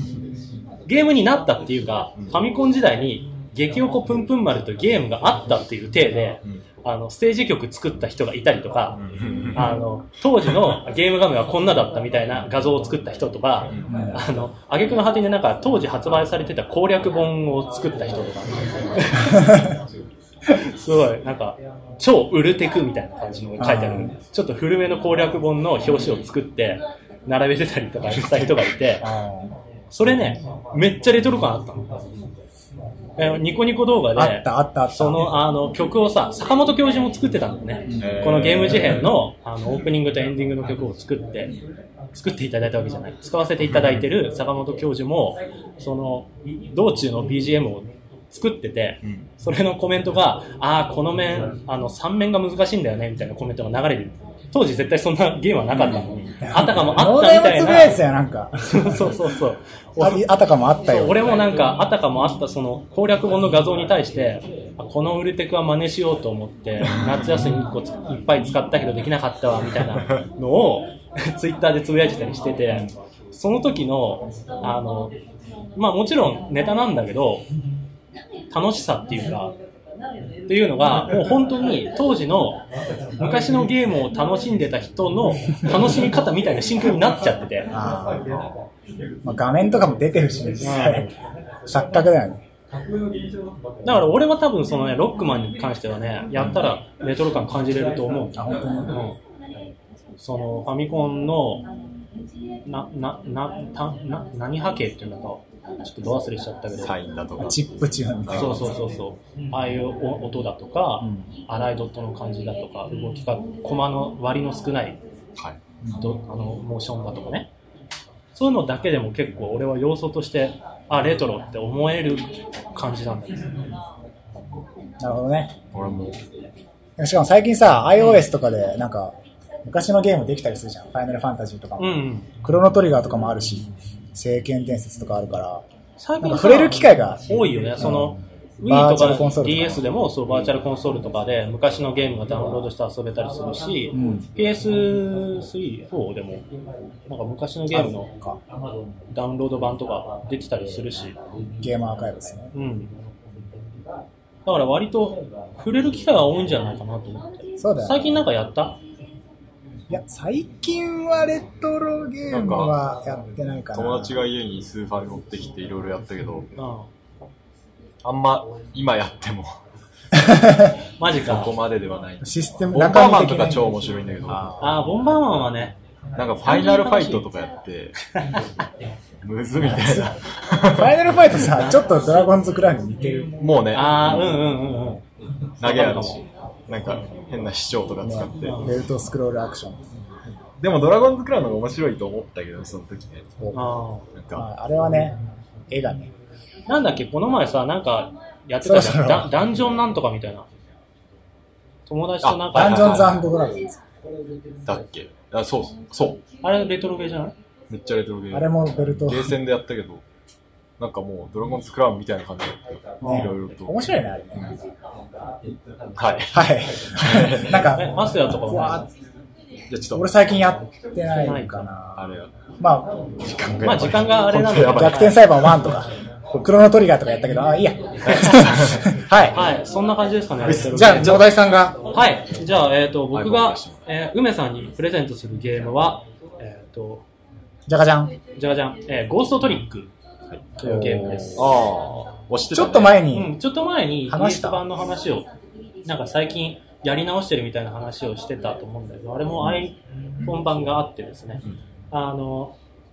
ゲームになったっていうか、ファミコン時代に、激おこぷんぷん丸とゲームがあったっていう体で、んあの、ステージ曲作った人がいたりとか、あの、当時のゲーム画面はこんなだったみたいな画像を作った人とか、あの、挙句の果てになんか当時発売されてた攻略本を作った人とか、すごい、なんか、超ウルテクみたいな感じの書いてある、ちょっと古めの攻略本の表紙を作って、並べてたりとかした人がいて、それね、めっちゃレトロ感あったの。えニコニコ動画で、あったあったあったそのあの曲をさ、坂本教授も作ってたんだよね。このゲーム事変のあのオープニングとエンディングの曲を作って、作っていただいたわけじゃない。使わせていただいてる坂本教授も、その道中の BGM を作ってて、それのコメントが、ああ、この面、あの3面が難しいんだよねみたいなコメントが流れてる。当時絶対そんなゲームはなかったのに、あたかもあっ農た大みたも いつぶやいなて。たよ、なんか。 そうそうそうそう。ああたかもあったそうよ。俺もなんかあたかもあったその攻略本の画像に対してあこのウルテクは真似しようと思 って夏休み1個ついっぱい使ったけどできなかったわみたいなの をツイッターでつぶやいてたりしててその時のあのまあもちろんネタなんだけど楽しさっていうかっていうのがもう本当に当時の昔のゲームを楽しんでた人の楽しみ方みたいな心境になっちゃってて。あーまあ、画面とかも出てるし、実際。錯覚だよね。だから俺は多分そのね、ロックマンに関してはね、やったらレトロ感感じれると思う。うんそのファミコンの、な、な、な、たな何波形っていうのか、ちょっとど忘れしちゃったけど。 サインだとか。チップチューンみたいな。そうそうそうそう。ああいうお音だとか、うん粗いドットの感じだとか、動きが、コマの割の少ないはい。どあのモーションだとかねそういうのだけでも結構俺は要素としてあレトロって思える感じなんだよなるほどね。俺も、しかも最近さ、iOS とかで、なんか、昔のゲームできたりするじゃん。ファイナルファンタジーとかうも。んクロノトリガーとかもあるし、聖剣伝説とかあるから、最なん近か触れる機会が多いよねその、バー Wii チャルコンソーとかルとか DS でもそうバーチャルコンソールとかで昔のゲームがダウンロードして遊べたりするし、うん PS3、4でもなんか昔のゲームのかダウンロード版とか出てたりするし、ゲームアーカイブですね。うん、だから割と触れる機会が多いんじゃないかなと思って。そうだよ、最ね。近なんかやったいや、最近はレトロゲームはやってないかな。友達が家にスーファミ持ってきていろいろやったけど、うん。あんま今やっても、マジそかこ。までではない。 システム、ボンバーマンとなか超面白いんだけど、なんあー、ボンバーマンはね、かファイナルファイトとかやって、むずみたい な。 ファイナルファイトさ、ちょっとドラゴンズクラウンに似てる。もうね、あー、うんうんうんうん。投げあるし、なんか変な市長とか使って。ベルトスクロールアクション。でもドラゴンズクラウンの方が面白いと思ったけど、その時ね。あなんまか、あ、あれはね、絵がね。ーなんだっけ、この前さ、なんかやってたじそゃろん。そろダンダンジョンなんとかみたいな。友達となんか、ダンジョンあズドラゴンズ。だっけあ、そうそう、れレトロゲーじゃないめっちゃレトロゲーム。あれもベルト。ゲーセンでやったけど、なんかもうドラゴンズクラウンみたいな感じだったよ。いろいろと。面白いね、あれね。はい。はい。なんえ、か、マスヤとかふもわない。じゃあちょっ俺と、最近やってないかあな。れは、まあ、時間まあ時間があれなんで本当や逆ばい。転裁判1とか、クロノトリガーとかやったけど、あ、いいや。 ははい、そんな感じですかね。レい。トロゲーじゃあ、城代さんが、はい、じゃあ、えっ、と、僕はいが僕出しま、えー梅さんにプレゼントするゲームは、えっ、と、じゃがじゃん。じゃがじゃん、えーゴーストトリックというゲームです。ああ、押してちたょねっと前うん、に、ちょっと前に、話した DS 版の話を、なんか最近やり直してるみたいな話をしてたと思うんだけど、あれも iPhone 版があってですね、あの、